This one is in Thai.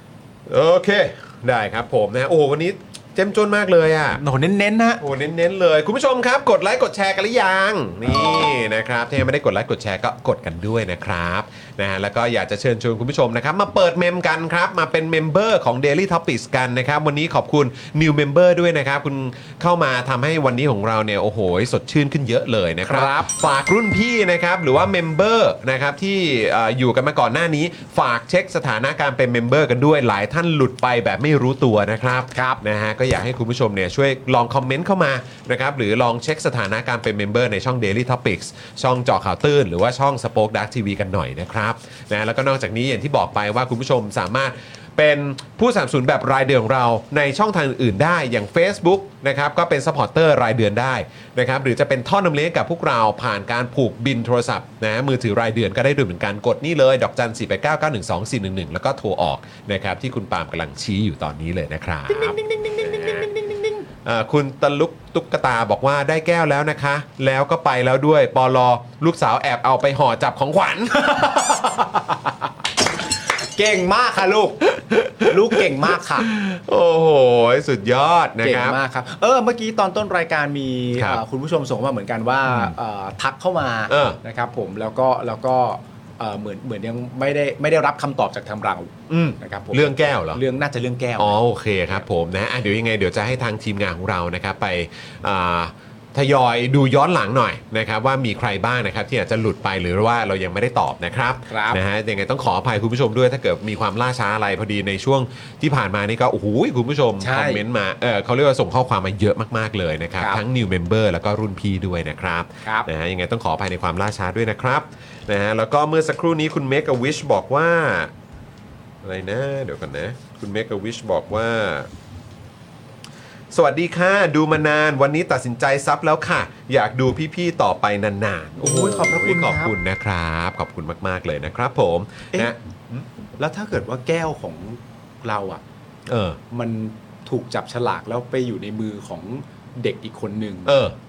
โอเค ได้ครับผมนะ โอ้วันนี้เจ้มจนมากเลยอ่ะ โหเน้นๆนะ โอ้เน้นๆเลย คุณผู้ชมครับ กดไลค์กดแชร์กันหรือยังนี่นะครับถ้ายังไม่ได้กดไลค์กดแชร์ก็กดกันด้วยนะครับนะฮะแล้วก็อยากจะเชิญชวนคุณผู้ชมนะครับ มาเปิดเมมกันครับ มาเป็นเมมเบอร์ของ Daily Topics กันนะครับ วันนี้ขอบคุณ New Member ด้วยนะครับ คุณเข้ามาทำให้วันนี้ของเราเนี่ยโอ้โห สดชื่นขึ้นเยอะเลยนะครับ ครับ ฝากรุ่นพี่นะครับหรือว่าเมมเบอร์นะครับที่เอ่ออยู่กันมาก่อนหน้านี้ ฝากเช็คสถานะการเป็นเมมเบอร์กันด้วยหลายท่านหลุดไปแบบไม่รู้ตัวนะครับครับนะฮะก็อยากให้คุณผู้ชมเนี่ยช่วยลองคอมเมนต์เข้ามานะครับหรือลองเช็คสถานะการเป็นเมมเบอร์ในช่อง Daily Topics ช่องเจอข่าวตื้นหรือว่าช่อง Spoke Dark TV กันหน่อยนะครับนะแล้วก็นอกจากนี้อย่างที่บอกไปว่าคุณผู้ชมสามารถ เป็นผู้สนับสนุนแบบรายเดือนของเราในช่องทางอื่นๆได้อย่าง Facebook นะครับก็เป็นซัพพอร์ตเตอร์รายเดือนได้นะครับหรือจะเป็นท่อนำเลี้ยงกับพวกเราผ่านการผูกบินโทรศัพท์นะมือถือรายเดือนก็ได้ด้วยเหมือนกันกดนี่เลย ดอกจัน 4 8 9 9 1 2 4 1 1 แล้วก็โทรออกนะครับที่คุณปาล์มกำลังชี้อยู่ตอนนี้เลยนะครับเอ่อคุณตะลุกตุ๊กตาบอกว่าได้แก้วแล้วนะคะ แล้วก็ไปแล้วด้วยปอลอลูกสาวแอบเอาไปห่อจับของขวัญ เก่งมากค่ะลู ก ลูกเก่งมากค่ะ โอ้โหสุดยอดนะ เก่ ค ง รับ มากครับ เออ เมื่อกี้ตอนต้นรายการมี ครับ เอ่อคุณผู้ชมส่งมาเหมือนกันว่าเอ่อทักเข้ามา เออ นะครับผม แล้วก็แล้วก็เอ่อเหมือนเหมือนยังไม่ได้ไม่ได้รับคำตอบจากทางเรา อืม นะครับผม เรื่องแก้วเหรอ เรื่องน่าจะเรื่องแก้ว อ๋อโอเคครับผมนะอ่ะเดี๋ยวยังไงเดี๋ยวจะให้ทางทีมงานของเรานะครับไปอ่าทยอยดูย้อนหลังหน่อยนะครับว่ามีใครบ้างนะครับที่อาจจะหลุดไปหรือว่าเรายังไม่ได้ตอบนะครับ ครับ นะฮะยังไงต้องขออภัยคุณผู้ชมด้วยถ้าเกิดมีความล่าช้าอะไรพอดีในช่วงที่ผ่านมานี่ก็โอ้โหคุณผู้ชม ใช่ คอมเมนต์มาเออเขาเรียกว่าส่งข้อความมาเยอะมากๆเลยนะครับ ครับ ทั้ง new member แล้วก็รุ่นพี่ด้วยนะครับ ครับ นะฮะยังไงต้องขออภัยในความล่าช้าด้วยนะครับนะฮะแล้วก็เมื่อสักครู่นี้คุณ make a wish บอกว่า อะไรนะ เดี๋ยวกันนะ คุณเมกวิชบอกว่า สวัสดีค่ะ ดูมานานวันนี้ตัดสินใจซับแล้วค่ะ อยากดูพี่ๆต่อไปนานๆ โอ้โหขอบพระคุณ ขอบ ครับ คุณนะครับ ขอบคุณมากๆเลยนะครับผม เอ๊ะ นะ แล้วถ้าเกิดว่าแก้วของเราอ่ะ เออ มันถูกจับฉลากแล้วไปอยู่ในมือของเด็กอีกคนหนึ่ง เออ